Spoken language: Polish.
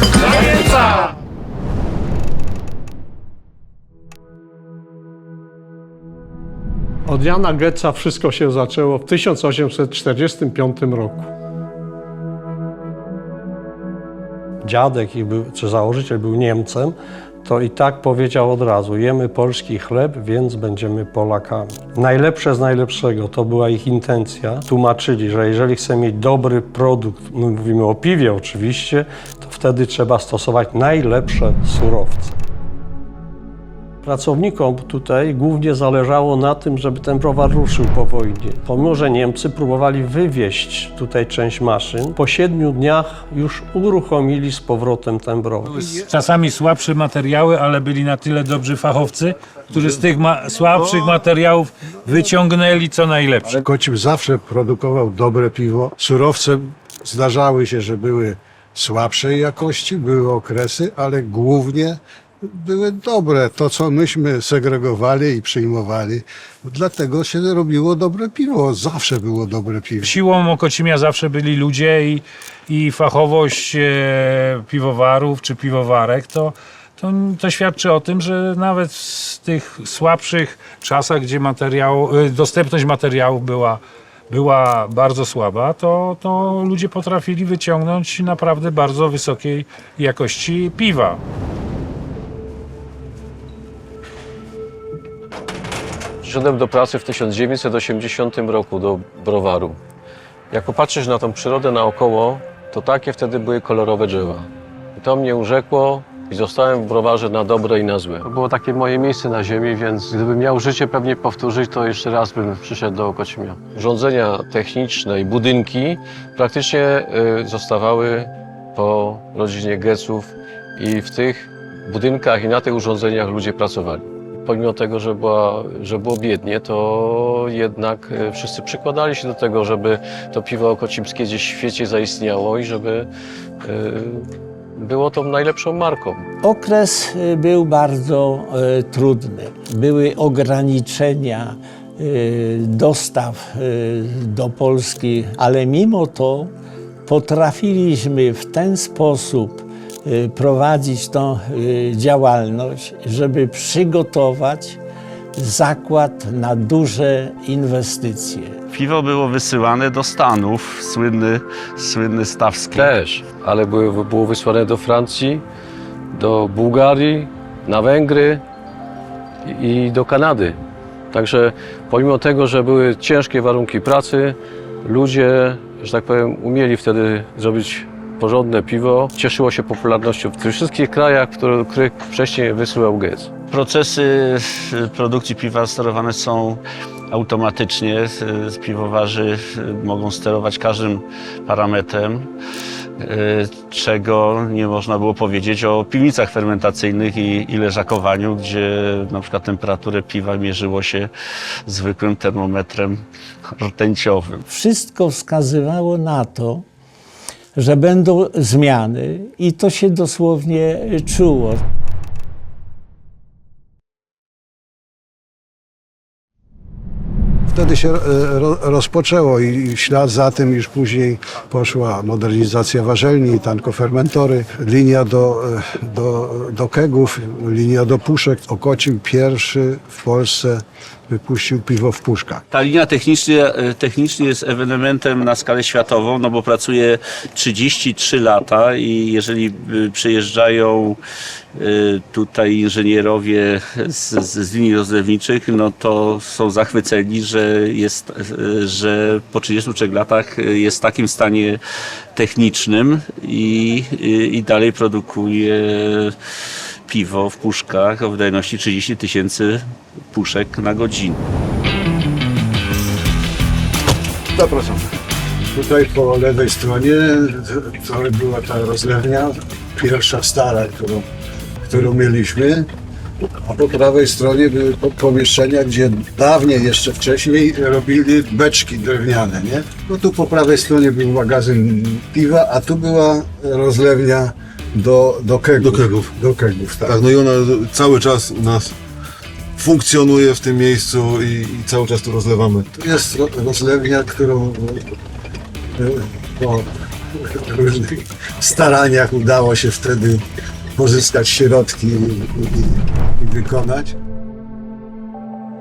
Od Jana Goetza wszystko się zaczęło w 1845 roku. Dziadek, i był, czy założyciel był Niemcem, to i tak powiedział od razu: Jemy polski chleb, więc będziemy Polakami. Najlepsze z najlepszego to była ich intencja. Tłumaczyli, że jeżeli chce mieć dobry produkt, my mówimy o piwie oczywiście, to wtedy trzeba stosować najlepsze surowce. Pracownikom tutaj głównie zależało na tym, żeby ten browar ruszył po wojnie. Pomimo, że Niemcy próbowali wywieźć tutaj część maszyn, po siedmiu dniach już uruchomili z powrotem ten browar. Czasami słabsze materiały, ale byli na tyle dobrzy fachowcy, którzy z tych ma- słabszych materiałów wyciągnęli co najlepsze. Kocim zawsze produkował dobre piwo. Surowce zdarzały się, że były słabszej jakości, były okresy, ale głównie były dobre. To, co myśmy segregowali i przyjmowali, dlatego się robiło dobre piwo. Zawsze było dobre piwo. Siłą Okocimia zawsze byli ludzie i, i fachowość e, piwowarów czy piwowarek to, to, to świadczy o tym, że nawet w tych słabszych czasach, gdzie materiał, e, dostępność materiałów była, była bardzo słaba, to, to ludzie potrafili wyciągnąć naprawdę bardzo wysokiej jakości piwa. Przyszedłem do pracy w 1980 roku do browaru. Jak popatrzysz na tą przyrodę naokoło, to takie wtedy były kolorowe drzewa. I to mnie urzekło i zostałem w browarze na dobre i na złe. To było takie moje miejsce na ziemi, więc gdybym miał życie pewnie powtórzyć, to jeszcze raz bym przyszedł do Okocimia. Urządzenia techniczne i budynki praktycznie y, zostawały po rodzinie Geców i w tych budynkach i na tych urządzeniach ludzie pracowali pomimo tego, że, była, że było biednie, to jednak e, wszyscy przykładali się do tego, żeby to piwo okocimskie gdzieś w świecie zaistniało i żeby e, było tą najlepszą marką. Okres y, był bardzo trudny. Były ograniczenia dostaw do Polski, ale mimo to potrafiliśmy w ten sposób prowadzić tą y, działalność, żeby przygotować zakład na duże inwestycje. Piwo było wysyłane do Stanów, słynny, słynny stawski. Też, ale były, było wysłane do Francji, do Bułgarii, na Węgry i, i do Kanady. Także pomimo tego, że były ciężkie warunki pracy, ludzie, że tak powiem, umieli wtedy zrobić porządne piwo. Cieszyło się popularnością w tych wszystkich krajach, które, których wcześniej wysyłał Goetz. Procesy produkcji piwa sterowane są automatycznie. Piwowarzy mogą sterować każdym parametrem, czego nie można było powiedzieć o piwnicach fermentacyjnych i, i leżakowaniu, gdzie na przykład temperaturę piwa mierzyło się zwykłym termometrem rtęciowym. Wszystko wskazywało na to, że będą zmiany i to się dosłownie czuło. Wtedy się e, ro, rozpoczęło i ślad za tym już później poszła modernizacja warzelni, tankofermentory, linia do, e, do, do kegów, linia do puszek. Okocim pierwszy w Polsce wypuścił piwo w puszkach. Ta linia technicznie, technicznie jest ewenementem na skalę światową, no bo pracuje 33 lata i jeżeli y, przyjeżdżają y, tutaj inżynierowie z, z linii rozlewniczych, no to są zachwyceni, że, jest, że po 33 latach jest w takim stanie technicznym i, i dalej produkuje piwo w puszkach o wydajności 30 tysięcy puszek na godzinę. Zapraszam. Tutaj po lewej stronie to była ta rozlewnia, pierwsza stara, którą, którą mieliśmy. A po prawej stronie były po- pomieszczenia, gdzie dawniej, jeszcze wcześniej robili beczki drewniane, nie? No tu po prawej stronie był magazyn piwa, a tu była rozlewnia do, do kegów. Do kegów. Do kegów, tak. Tak, no i ona cały czas nas funkcjonuje w tym miejscu i, i cały czas tu rozlewamy. Tu jest ro- rozlewnia, którą e, po różnych staraniach udało się wtedy pozyskać środki i, i, i wykonać.